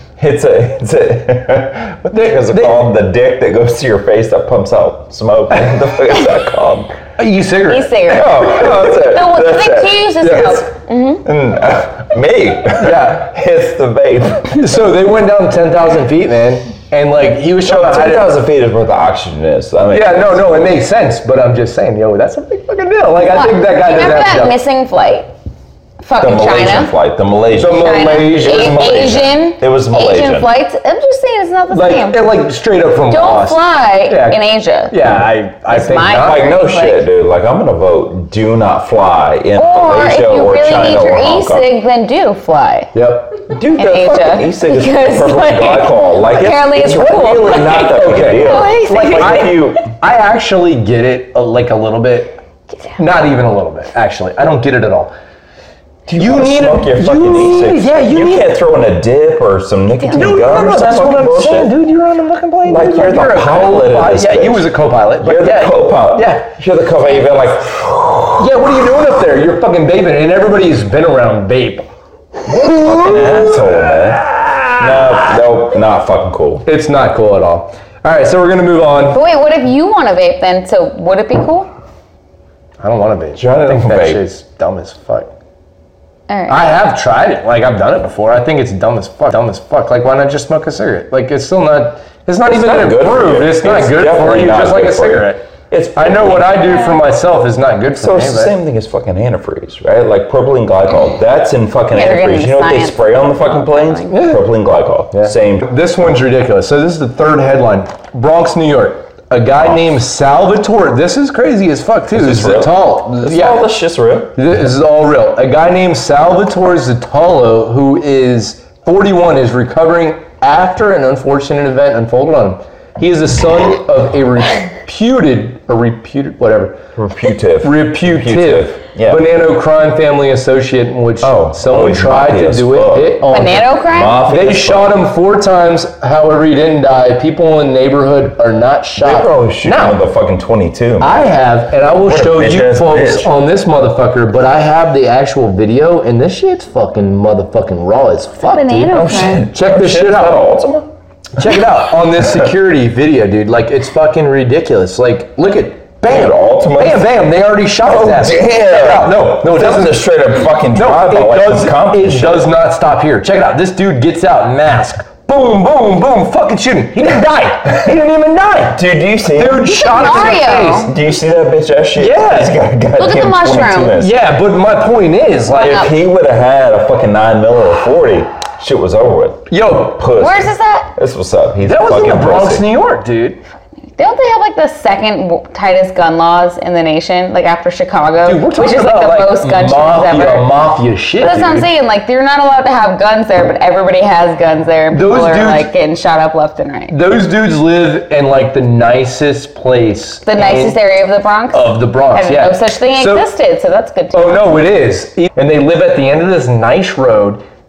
It's a, it's a, what the heck is it They- called? The dick that goes to your face that pumps out smoke. What the fuck is that called? e-cigarette E-cigarette. Oh, no, that's it. No, the That's thing it. to use is Yes. smoke. Mm, uh, me. Yeah. it's the vape. So they went down 10,000 feet, man. And like, he was trying to hide Ten it. thousand feet is where the oxygen is. I mean, Yeah, no, no, it makes sense. But I'm just saying, yo, that's a big fucking deal. Like, I think that guy Remember does that that stuff. missing flight? The Fucking Malaysian China. flight. The Malaysian. The China. Malaysia- A- It was Malaysia. Asian. It was Malaysia. Asian flights. I'm just saying it's not the Like, same. and, like straight up from Don't Lost. fly Yeah. in Asia. Yeah, I, I think my- not. Like no Like- shit, dude. Like I'm gonna vote. Do not fly in Or if Malaysia you or really China need your or Hong Kong. e-cig, then do fly. yep. Dude, in the fucking Asia. e-cig is Because, perfect like, glycol. Like apparently it's, it's cool. really not that big a deal. Oh, e-cig. Like, I- if you I actually get it, uh, like, a little bit. Not even a little bit, actually. I don't get it at all. You, You gotta need smoke a- your you fucking need- e-cigarette. yeah, you need- can't throw in a dip or some nicotine No, no, gum no, or no, some that's what fucking I'm bullshit. saying, dude. You're on a fucking plane. Like, dude. you're the a pilot of co-pilot. this Yeah, you bitch. was a co-pilot. But You're the yeah, co-pilot. Yeah. You're the co-pilot. You've been like, Yeah, what are you doing up there? You're fucking vaping, and everybody's been around vape. asshole, man. No, no, not fucking cool. It's not cool at all. All right, so we're gonna move on. But wait, what if you want to vape then? So would it be cool? I don't want to vape. Try I to think that vape. shit's dumb as fuck. All right. I have tried it. Like I've done it before. I think it's dumb as fuck. Dumb as fuck. Like why not just smoke a cigarette? Like it's still not. It's not even not good for improved. you. It's not It's good for definitely you. not Just like good a for you. cigarette. It's I know what I do for myself is not good for So me. it's the but- same thing as fucking antifreeze, right? Like propylene glycol. That's in fucking Yeah, we're getting antifreeze. You know what they science. spray on the fucking planes? Yeah. Propylene glycol. Same. This one's ridiculous. So this is the third headline. Bronx, New York. A guy named Salvatore. This is crazy as fuck too. Is this real? Zatal. yeah. All this shit's real. This is all real. A guy named Salvatore Zatalo, who is 41, is recovering after an unfortunate event unfolded on him. He is the son of a reputed, a reputed, whatever, Reputive. reputed Reputed, yeah. Bonanno crime family associate in which Oh, oh, someone he's tried mafia to as do fuck. it. hit on him. Banana crime? Mafia They as shot him four times. However, he didn't die. People in the neighborhood are not They shot. probably shoot Now, him with a fucking 22. man. I have, and I will What a show bitch you ass folks bitch. on this motherfucker, but I have the actual video, and this shit's fucking motherfucking raw as fuck, dude. Banana crime. Oh, shit. Check this shit Is that out. Ultima? Check it out on this security video, dude. Like, it's fucking ridiculous. Like, look at bam, Dude, Ultima- bam, bam. They already shot Oh, his ass. damn. Check it out. No, no, it That was doesn't. a straight up fucking No, drive it like does. some comp and It shit. does not stop here. Check it out. This dude gets out, mask. Boom, boom, boom. Fucking shooting. He didn't die. He didn't even die. Dude, do you see Dude him? shot him in Mario. the face. Do you see that bitch ass shit? Yeah. He's got a at the goddamn 22 mushroom. in his Yeah, but my point is, like, If he would have had a fucking nine mil or a forty, shit was over with. yo, Pussy. Where's this at? This was up. He's that was in fucking the Bronx, pussy. New York, dude. Don't they have like the second w- tightest gun laws in the nation, like after Chicago, Dude, we're which talking is about like the most gun shows mafia, ever? mafia shit. That's what I'm dude. saying. Like, they're not allowed to have guns there, but everybody has guns there. and People Those are dudes- like getting shot up left and right. Those dudes live in like the nicest place. The nicest in, area of the Bronx, of the Bronx. and Oh. yeah. no such thing So- existed, so that's good. To Oh no, it is. And they live at the end of this nice road,